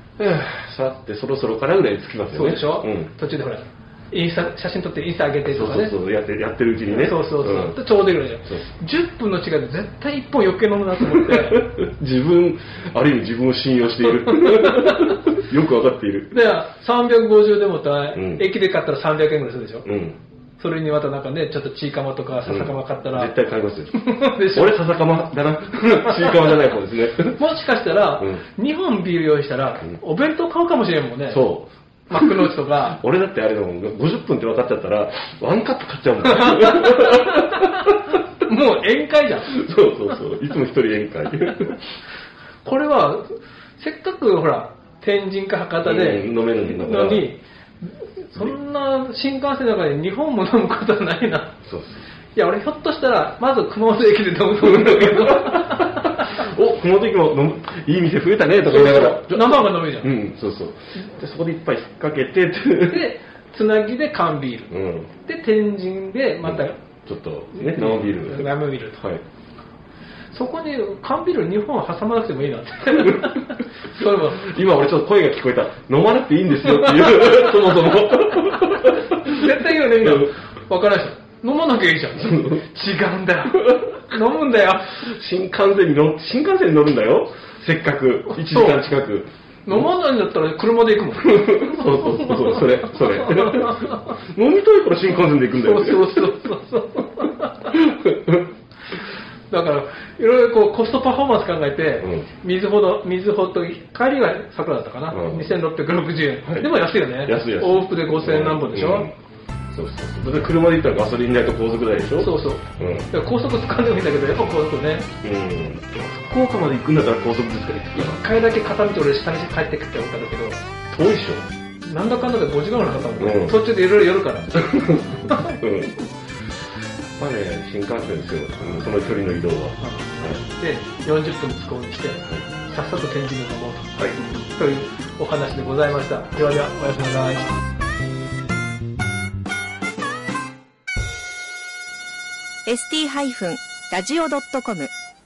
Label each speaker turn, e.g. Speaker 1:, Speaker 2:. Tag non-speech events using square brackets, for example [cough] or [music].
Speaker 1: ふぅさて、そろそろからぐらいつきますよ
Speaker 2: そ
Speaker 1: ね。
Speaker 2: うでしょ、
Speaker 1: うん。
Speaker 2: 途中でほらインスタ写真撮ってインスタ上げてと
Speaker 1: そう
Speaker 2: か
Speaker 1: そ
Speaker 2: ね
Speaker 1: うそう、やってやってるうちにね。
Speaker 2: そうそうそう
Speaker 1: うん
Speaker 2: でちょうどいいぐらいじ
Speaker 1: そう
Speaker 2: ゃん10分の違いで絶対1本余計飲むなと思って
Speaker 1: 自分、ある意味自分を信用してい
Speaker 2: [laughs]
Speaker 1: る。よくわかっている。
Speaker 2: で350でもた、
Speaker 1: うん
Speaker 2: 駅で買ったら300円ぐらいするでしょ、
Speaker 1: うん。
Speaker 2: それにまたなんかねちょっとちいかまとかささかま買ったら、
Speaker 1: 絶対買いますよ。
Speaker 2: [laughs] でしょ
Speaker 1: 俺、笹かまだな。
Speaker 2: [laughs]
Speaker 1: ちいかまじゃない方ですね。
Speaker 2: もしかしたら、
Speaker 1: うん
Speaker 2: 2本ビール用意したら、
Speaker 1: うん
Speaker 2: お弁当買うかもしれんもんね。
Speaker 1: そう。。
Speaker 2: 幕の内とか
Speaker 1: [laughs] 俺だってあれだもん、50分って分かっちゃったら、ワンカップ買っちゃうも
Speaker 2: [laughs]
Speaker 1: ん。
Speaker 2: もう宴会じゃん。
Speaker 1: そうそうそう。いつも一人宴会。
Speaker 2: これは、せっかくほら、天神か博多で、
Speaker 1: うん飲めるんだから
Speaker 2: のに、そんな新幹線の中で日本も飲むことはないな。
Speaker 1: そう
Speaker 2: いや、俺ひょっとしたら、まず熊本駅で飲むと思うんだけ
Speaker 1: [laughs]
Speaker 2: ど。
Speaker 1: そう。お、この時も飲む、いい店増えたねとか言いながら。
Speaker 2: 生が飲めるじゃ。
Speaker 1: うんん、そうそう。で、そこで一杯引っ掛けて、
Speaker 2: で、つなぎで缶ビール。
Speaker 1: うん。
Speaker 2: で、天神でまた、
Speaker 1: ちょっと、ね、生ビール。
Speaker 2: 生ビールと。
Speaker 1: はい。
Speaker 2: そこに缶ビール2本挟まなくてもいいな
Speaker 1: [laughs]
Speaker 2: って。そういえば、
Speaker 1: 今俺ちょっと声が聞こえた。飲まなくていいんですよっていう、 [laughs] そもそも。
Speaker 2: 絶対言うね、みんな。わからない人。飲まなきゃいいじゃん。違うんだよ。飲むんだよ。
Speaker 1: 新幹線に乗、新幹線に乗るんだよ。せっかく。1時間近く。
Speaker 2: 飲まないんだったら車で行くもん。
Speaker 1: そうそうそうそう、それ、
Speaker 2: [laughs]
Speaker 1: それ。飲みたいから新幹線で行くんだ
Speaker 2: そ
Speaker 1: よ、
Speaker 2: う
Speaker 1: ね。
Speaker 2: そうそうそう。だから、いろいろこうコストパフォーマンス考えて、水ほど、水ほど、帰りが桜だったかな。
Speaker 1: うん
Speaker 2: 2660円、
Speaker 1: はい
Speaker 2: でも安いよね。
Speaker 1: 安い安い。
Speaker 2: 往復で5000円何本でしょ。
Speaker 1: うんそうそうそう。だって車で行ったらガソリン代と高速代でしょ
Speaker 2: そうそう。
Speaker 1: うん。うん。
Speaker 2: だから高速使うんでもいいんだけど、やっぱ高速ね。
Speaker 1: 福岡まで行くんだから高速ですから行くか
Speaker 2: 一回だけ片道俺下道帰ってくって思ったんだけど、
Speaker 1: ら。遠いっし
Speaker 2: なんだかんだで5時間ぐらいかかったもんね、
Speaker 1: うん
Speaker 2: 途中でいろいろ寄るから。
Speaker 1: ょ。うん。まあね、新幹線ですよ、うんその距離の移動は。
Speaker 2: で40分使うにしてさっさと天神に飲もう
Speaker 1: はい。はい
Speaker 2: とというお話でございましたではではおやすみなさいは
Speaker 3: ST-radio.com